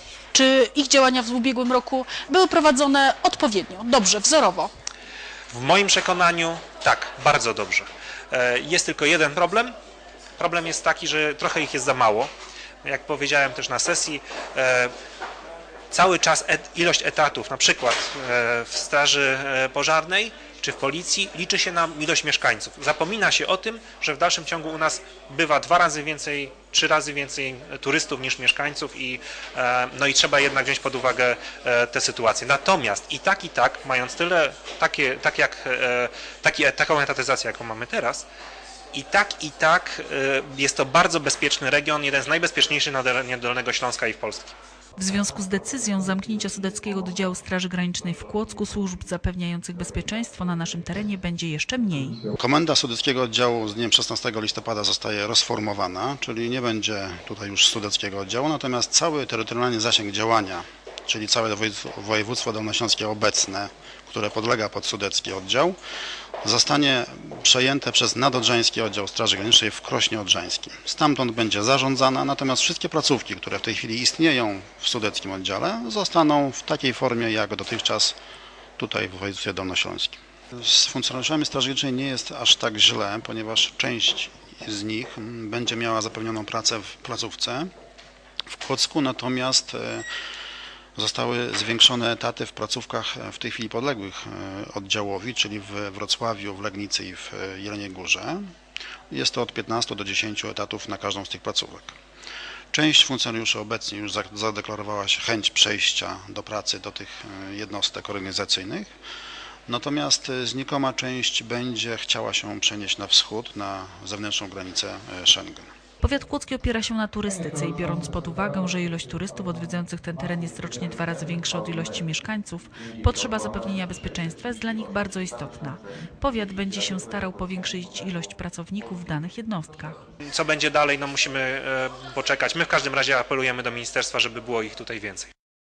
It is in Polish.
Czy ich działania w ubiegłym roku były prowadzone odpowiednio, dobrze, wzorowo? W moim przekonaniu tak, bardzo dobrze. E, Jest tylko jeden problem. Problem jest taki, że trochę ich jest za mało. Jak powiedziałem też na sesji, e, cały czas ilość etatów, na przykład e, w Straży Pożarnej czy w Policji, liczy się na ilość mieszkańców. Zapomina się o tym, że w dalszym ciągu u nas bywa dwa razy więcej, trzy razy więcej turystów niż mieszkańców i, e, no i trzeba jednak wziąć pod uwagę e, tę sytuację. Natomiast i tak, i tak, mając tyle, takie, tak jak, e, taki, taką etatyzację, jaką mamy teraz, i tak, i tak jest to bardzo bezpieczny region, jeden z najbezpieczniejszych na Dolnego Śląska i w Polsce. W związku z decyzją zamknięcia Sudeckiego Oddziału Straży Granicznej w Kłodzku służb zapewniających bezpieczeństwo na naszym terenie będzie jeszcze mniej. Komenda Sudeckiego Oddziału z dniem 16 listopada zostaje rozformowana, czyli nie będzie tutaj już Sudeckiego Oddziału, natomiast cały terytorialny zasięg działania, czyli całe województwo- dolnośląskie obecne, które podlega pod Sudecki Oddział, zostanie przejęte przez Nadodrzański Oddział Straży Granicznej w Krośnie Odrzańskim. Stamtąd będzie zarządzana, natomiast wszystkie placówki, które w tej chwili istnieją w Sudeckim Oddziale, zostaną w takiej formie jak dotychczas tutaj w województwie dolnośląskim. Z funkcjonariuszami Straży Granicznej nie jest aż tak źle, ponieważ część z nich będzie miała zapewnioną pracę w placówce w Kłodzku, natomiast e, zostały zwiększone etaty w placówkach e, w tej chwili podległych e, oddziałowi, czyli w Wrocławiu, w Legnicy i w Jeleniej Górze. Jest to od 15 do 10 etatów na każdą z tych placówek. Część funkcjonariuszy obecnie już za- zadeklarowała się chęć przejścia do pracy do tych e, jednostek organizacyjnych. Natomiast znikoma część będzie chciała się przenieść na wschód, na zewnętrzną granicę Schengen. Powiat kłodzki opiera się na turystyce i biorąc pod uwagę, że ilość turystów odwiedzających ten teren jest rocznie dwa razy większa od ilości mieszkańców, potrzeba zapewnienia bezpieczeństwa jest dla nich bardzo istotna. Powiat będzie się starał powiększyć ilość pracowników w danych jednostkach. Co będzie dalej, no musimy e, poczekać. My w każdym razie apelujemy do ministerstwa, żeby było ich tutaj więcej.